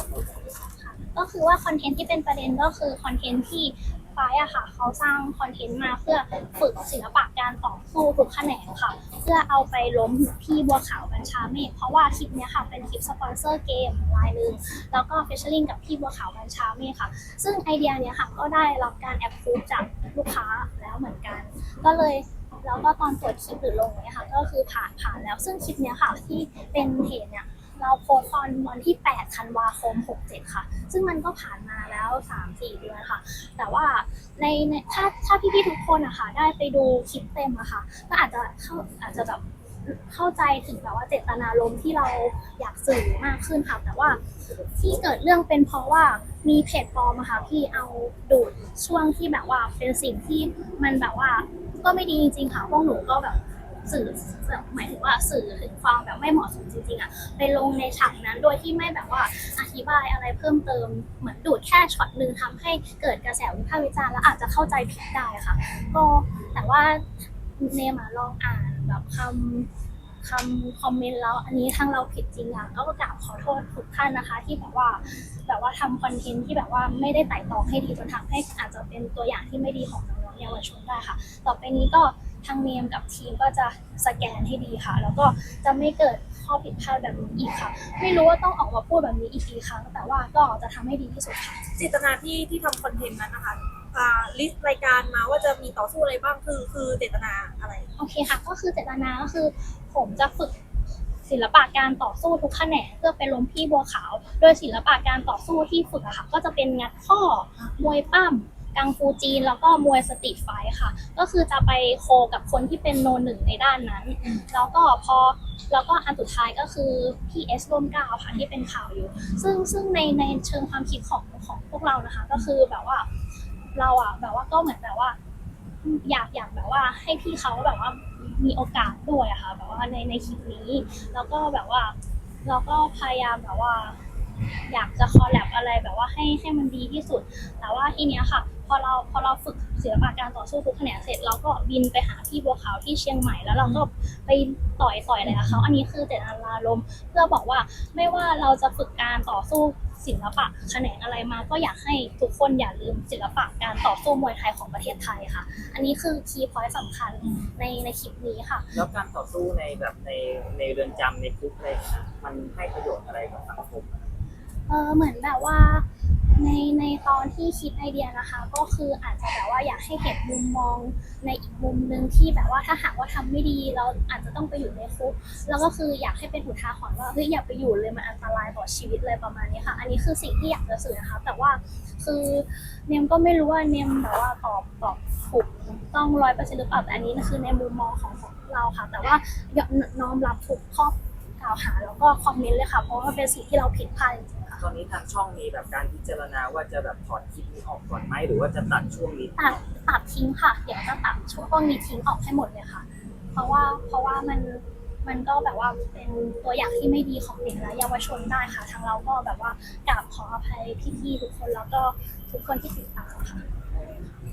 ก็คือว่าคอนเทนต์ที่เป็นประเด็นก็คือคอนเทนต์ที่ฟ้ายอะค่ะเขาสร้างคอนเทนต์มาเพื่อฝึกศิลปะการต่อสู้ทุกแขนงค่ะ เพื่อเอาไปล้มพี่บัวขาวบัญชาเมฆเพราะว่าคลิปเนี้ยค่ะเป็นคลิปสปอนเซอร์เกมรายหนึ่งแล้วก็เฟชเชอร์ลิงกับพี่บัวขาวบัญชาเมฆค่ะ ซึ่งไอเดียเนี้ยค่ะก็ได้รับการแอปพูฟจากลูกค้าแล้วเหมือนกัน ก็เลยแล้วก็ตอนตรวจคลิปหรือลงเนี่ยค่ะก็คือผ่านผ่านแล้วซึ่งคลิปเนี้ยค่ะที่เป็นเพจเนี่ย เราโพสต์ตอนวันที่ 8 ธันวาคม 67 ค่ะ ซึ่งมันก็ผ่านมาแล้ว 3-4 เดือนค่ะ แต่ว่าในในถ้าถ้าพี่ๆทุกคนอะค่ะ ได้ไปดูคลิปเต็มอะค่ะ ก็อาจจะเข้าอาจจะแบบเข้าใจถึงแบบว่าเจตนารมณ์ที่เราอยากสื่อมากขึ้นค่ะ แต่ว่าที่เกิดเรื่องเป็นเพราะว่ามีเพจปลอมอะค่ะพี่เอาดูดช่วงที่แบบว่าเป็นสิ่งที่มันแบบว่าก็ไม่ดีจริงๆค่ะพวกหนูก็แบบ สื่อแบบหมายถึงว่าสื่อถึงความแบบไม่เหมาะสมจริงๆอะไปลงในฉากนั้นโดยที่ไม่แบบว่าอธิบายอะไรเพิ่มเติมเหมือนดูดแค่ช็อตหนึ่งทำให้เกิดกระแสวิพากษ์วิจารณ์แล้วอาจจะเข้าใจผิดได้ค่ะ ก็แต่ว่าเนมอะลองอ่านแบบคำคำคอมเมนต์แล้วอันนี้ทางเราผิดจริงอะก็กราบขอโทษทุกท่านนะคะ ที่แบบว่าแบบว่าทำคอนเทนต์ที่แบบว่าไม่ได้ไต่ตองให้ดีจนทำให้อาจจะเป็นตัวอย่างที่ไม่ดีของน้องๆเยาวชนได้ค่ะ ต่อไปนี้ก็ ทางเนมกับทีมก็จะสแกนให้ดีค่ะ แล้วก็จะไม่เกิดข้อผิดพลาดแบบนี้อีกค่ะ ไม่รู้ว่าต้องออกมาพูดแบบนี้อีกกี่ครั้ง แต่ว่าก็จะทำให้ดีที่สุดค่ะเจตนาที่ที่ทำคอนเทนต์นั้นนะคะอ่าลิสต์รายการมาว่าจะมีต่อสู้อะไรบ้างคือคือเจตนาอะไร โอเคค่ะ ก็คือเจตนาก็คือ ผมจะฝึกศิลปะการต่อสู้ทุกแขนงเพื่อไปล้มพี่บัวขาว โดยศิลปะการต่อสู้ที่ฝึกอะค่ะ ก็จะเป็นงัดข้อมวยปั้ม กังฟูจีนแล้วก็มวยสตรีทไฟค่ะ ก็คือจะไปโคกับคนที่เป็นโนหนึ่งในด้านนั้น แล้วก็พอแล้วก็อันสุดท้ายก็คือพี่เอสร่วมเก้าค่ะที่เป็นข่าวอยู่ ซึ่งซึ่งในในเชิงความคิดของของพวกเรานะคะ ก็คือแบบว่าเราอะแบบว่าก็เหมือนแบบว่า อยากอยากแบบว่าให้พี่เขาแบบว่ามีโอกาสด้วยอะค่ะแบบว่าในในคลิปนี้ แล้วก็แบบว่าเราก็พยายามแบบว่า อยากจะคอลแลบอะไรแบบว่าให้ให้มันดีที่สุด แต่ว่าทีเนี้ยค่ะ พอเราพอเราฝึกศิลปะการต่อสู้ทุกแขนงเสร็จเราก็บินไปหาพี่บัวขาวที่เชียงใหม่แล้วเราก็ไปต่อยต่อยอะไรกับเขาอันนี้คือเจตนารมณ์เพื่อบอกว่าไม่ว่าเราจะฝึกการต่อสู้ศิลปะแขนงอะไรมาก็อยากให้ทุกคนอย่าลืมศิลปะการต่อสู้มวยไทยของประเทศไทยค่ะ อันนี้คือคีย์พอยต์สำคัญในในคลิปนี้ค่ะ แล้วการต่อสู้ในแบบในในเรือนจำในคุกอะไรอย่างเงี้ยมันให้ประโยชน์อะไรกับสังคมอะเออเหมือนแบบว่า ในในตอนที่คิดไอเดียนะคะ ก็คืออาจจะแบบว่าอยากให้เห็นมุมมองในอีกมุมหนึ่งที่แบบว่าถ้าหากว่าทำไม่ดีเราอาจจะต้องไปอยู่ในคุกแล้วก็คืออยากให้เป็นอุทาหรณ์ว่าเฮ้ยอย่าไปอยู่เลยมันอันตรายต่อชีวิตเลยประมาณนี้ค่ะ อันนี้คือสิ่งที่อยากจะสื่อนะคะ แต่ว่าคือเนมก็ไม่รู้ว่าเนมแบบว่าตอบตอบถูกต้องร้อยเปอร์เซ็นต์หรือเปล่าแต่อันนี้คือในมุมมองของของเราค่ะ แต่ว่ายอมน้อมรับทุกข้อกล่าวหาแล้วก็คอมเมนต์เลยค่ะ เพราะว่าเป็นสิ่งที่เราผิดพลาดจริง ตอนนี้ทางช่องมีแบบการพิจารณาว่าจะแบบถอดคลิปนี้ออกก่อนไหมหรือว่าจะตัดช่วงนี้ ตัดตัดทิ้งค่ะ เดี๋ยวจะตัดช่วงนี้ทิ้งออกให้หมดเลยค่ะ เพราะว่าเพราะว่ามันมันก็แบบว่าเป็นตัวอย่างที่ไม่ดีของเด็กและเยาวชนได้ค่ะ ทางเราก็แบบว่ากราบขออภัยพี่ๆทุกคนแล้วก็ทุกคนที่ติดตามค่ะ